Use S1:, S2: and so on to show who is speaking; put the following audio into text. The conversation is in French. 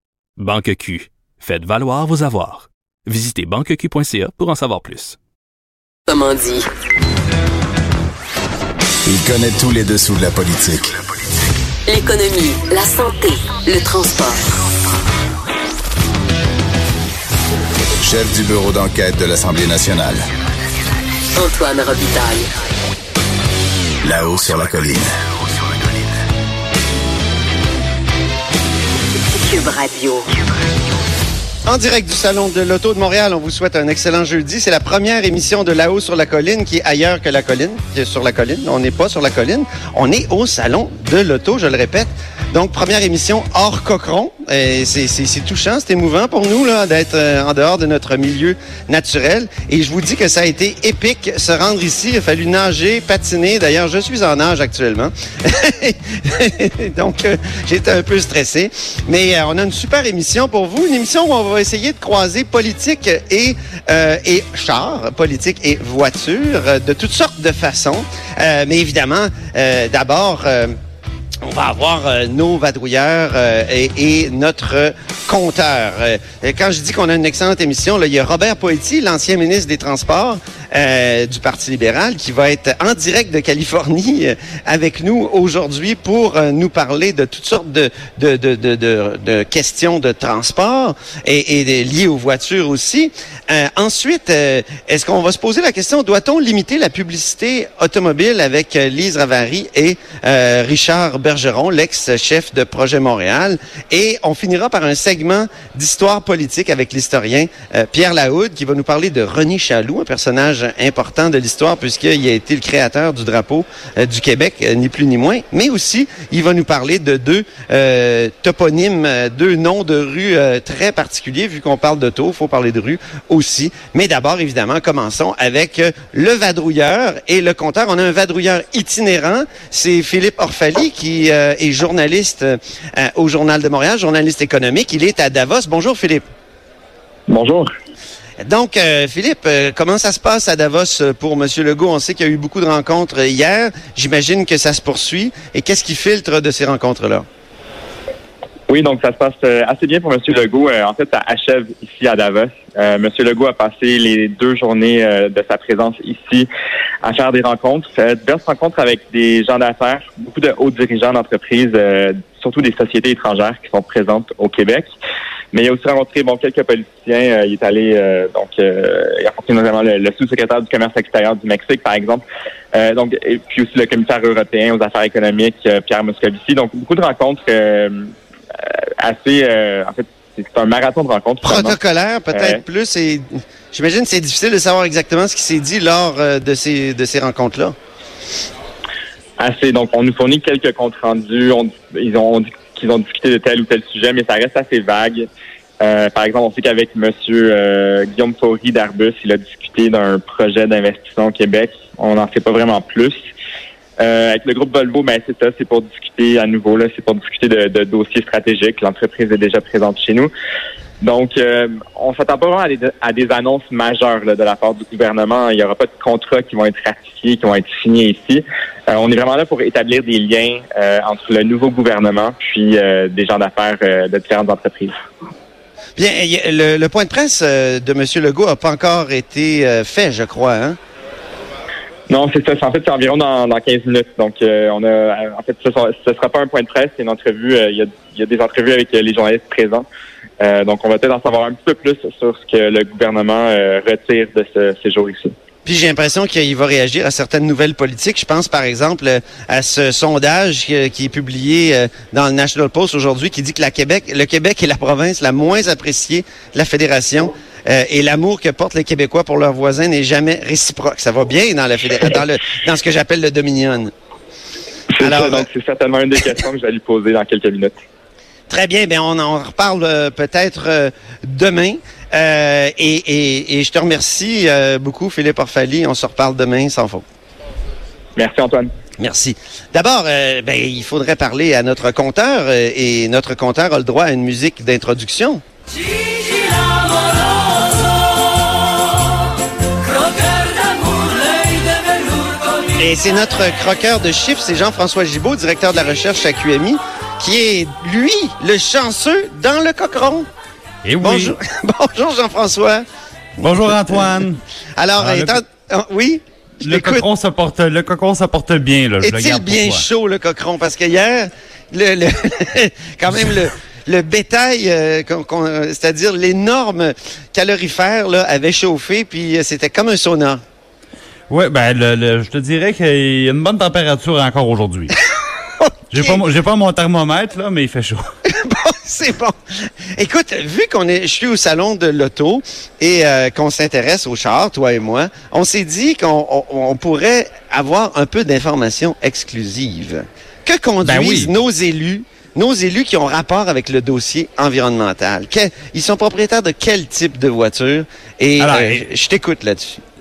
S1: Banque Q. Faites valoir vos avoirs. Visitez banqueq.ca pour en savoir plus.
S2: Comment dit.
S3: Il connaît tous les dessous de la politique.
S2: L'économie, la santé, le transport.
S3: Chef du bureau d'enquête de l'Assemblée nationale.
S2: Antoine Robitaille.
S3: Là-haut sur la colline.
S2: Cube Radio.
S4: En direct du Salon de l'Auto de Montréal, on vous souhaite un excellent jeudi. C'est la première émission de Là-haut sur la colline qui est ailleurs que la colline, qui est sur la colline. On n'est pas sur la colline, on est au Salon de l'Auto, je le répète. Donc, première émission hors cochon. Et c'est touchant, c'est émouvant pour nous là, d'être euh, en dehors de notre milieu naturel. Et je vous dis que ça a été épique se rendre ici. Il a fallu nager, patiner. D'ailleurs, je suis en nage actuellement. Donc, euh, j'étais un peu stressé. Mais euh, on a une super émission pour vous. Une émission où on va essayer de croiser politique et, euh, et char, politique et voiture, euh, de toutes sortes de façons. Euh, mais évidemment, euh, d'abord... euh, on va avoir euh, nos vadrouilleurs euh, et, et notre compteur. Euh, quand je dis qu'on a une excellente émission, là, il y a Robert Poetti, l'ancien ministre des Transports euh, du Parti libéral, qui va être en direct de Californie euh, avec nous aujourd'hui pour euh, nous parler de toutes sortes de, de, de, de, de- questions de transport et, et liées aux voitures aussi. Euh, ensuite, euh, est-ce qu'on va se poser la question, doit-on limiter la publicité automobile avec Lise Ravary et euh, Richard Bergeron, l'ex-chef de Projet Montréal? Et on finira par un segment d'histoire politique avec l'historien euh, Pierre Lahoud qui va nous parler de René Chaloux, un personnage important de l'histoire puisqu'il a été le créateur du drapeau euh, du Québec, euh, ni plus ni moins. Mais aussi, il va nous parler de deux euh, toponymes, euh, deux noms de rues très particuliers. Vu qu'on parle d'auto, il faut parler de rue aussi. Mais d'abord, évidemment, commençons avec le vadrouilleur et le compteur. On a un vadrouilleur itinérant. C'est Philippe Orfali qui est journaliste au Journal de Montréal, journaliste économique. Il est à Davos. Bonjour Philippe.
S5: Bonjour.
S4: Donc, euh, Philippe, euh, comment ça se passe à Davos euh, pour M. Legault? On sait qu'il y a eu beaucoup de rencontres hier. J'imagine que ça se poursuit. Et qu'est-ce qui filtre de ces rencontres-là?
S5: Oui, donc ça se passe assez bien pour M. Legault. En fait, ça achève ici à Davos. M. Legault a passé les deux journées de sa présence ici à faire des rencontres, diverses rencontres avec des gens d'affaires, beaucoup de hauts dirigeants d'entreprises, surtout des sociétés étrangères qui sont présentes au Québec. Mais il a aussi rencontré bon quelques politiciens. Euh, il est allé euh, donc euh, il a rencontré notamment le, le sous-secrétaire du commerce extérieur du Mexique, par exemple. Donc et puis aussi le commissaire européen aux affaires économiques, Pierre Moscovici. Donc beaucoup de rencontres assez. en fait, c'est un marathon de rencontres.
S4: Protocolaire, peut-être plus. Et j'imagine que c'est difficile de savoir exactement ce qui s'est dit lors de ces, de ces rencontres-là.
S5: Assez. Donc, on nous fournit quelques comptes rendus. On- ils ont dit qu'ils ont discuté de tel ou tel sujet, mais ça reste assez vague. Euh, par exemple, on sait qu'avec Monsieur euh, Guillaume Faury d'Arbus, il a discuté d'un projet d'investissement au Québec. On n'en sait pas vraiment plus. Euh, avec le groupe Volvo, ben c'est ça, c'est pour discuter à nouveau, là, c'est pour discuter de dossiers stratégiques. L'entreprise est déjà présente chez nous. Donc, euh, on s'attend pas vraiment à des, à des annonces majeures là, de la part du gouvernement. Il n'y aura pas de contrats qui vont être ratifiés, qui vont être signés ici. Euh, on est vraiment là pour établir des liens euh, entre le nouveau gouvernement puis euh, des gens d'affaires euh, de différentes entreprises.
S4: Bien, le, le point de presse euh, de M. Legault n'a pas encore été fait, je crois. Hein?
S5: Non, c'est ça. En fait, c'est environ dans, dans 15 minutes. Donc, euh, on a, en fait, ce ne sera pas un point de presse, c'est une entrevue. euh, Il y, a, il y a des entrevues avec les journalistes présents. Euh, donc, on va peut-être en savoir un petit peu plus sur ce que le gouvernement euh, retire de ce séjour ici.
S4: Puis j'ai l'impression qu'il va réagir à certaines nouvelles politiques. Je pense par exemple euh, à ce sondage euh, qui est publié euh, dans le National Post aujourd'hui qui dit que la Québec, le Québec est la province la moins appréciée de la fédération. Euh, et l'amour que portent les Québécois pour leurs voisins n'est jamais réciproque. Ça va bien dans, la fédéra- dans, le, dans ce que j'appelle le Dominion.
S5: C'est
S4: Alors,
S5: ça, donc c'est certainement une des questions que je vais lui poser dans quelques minutes.
S4: Très bien, ben on en reparle euh, peut-être euh, demain. Euh, et, et, et je te remercie euh, beaucoup, Philippe Orfali. On se reparle demain sans faute.
S5: Merci, Antoine.
S4: Merci. D'abord, euh, ben, il faudrait parler à notre compteur euh, et notre compteur a le droit à une musique d'introduction. Et c'est notre croqueur de chiffres, c'est Jean-François Gibault, directeur de la recherche à QMI, qui est, lui, le chanceux dans le cochon.
S6: Et oui.
S4: Bonjour, Bonjour Jean-François.
S6: Bonjour Antoine.
S4: Alors,
S6: Ah,
S4: étant... ah, oui? Je
S6: Le cocon se porte, le cocon se porte bien là. Je
S4: Est-il bien chaud, le cochon? Parce que hier, le, le- quand même, le, le bétail, euh, qu'on- qu'on- euh, c'est-à-dire l'énorme calorifère, là, avait chauffé, puis euh, c'était comme un sauna.
S6: Ouais, ben le, le- je te dirais qu'il y a une bonne température encore aujourd'hui. J'ai pas, mon- j'ai pas mon thermomètre là, mais il fait chaud.
S4: bon, c'est bon. Écoute, vu qu'on est, je suis au salon de l'auto et euh, qu'on s'intéresse aux chars, toi et moi, on s'est dit qu'on on- on pourrait avoir un peu d'informations exclusives. Que conduisent
S6: Ben oui.
S4: nos élus, nos élus qui ont rapport avec le dossier environnemental? Que- ils sont propriétaires de quel type de voiture? Et
S6: Alors,
S4: euh,
S6: et-
S4: je t'écoute là-dessus.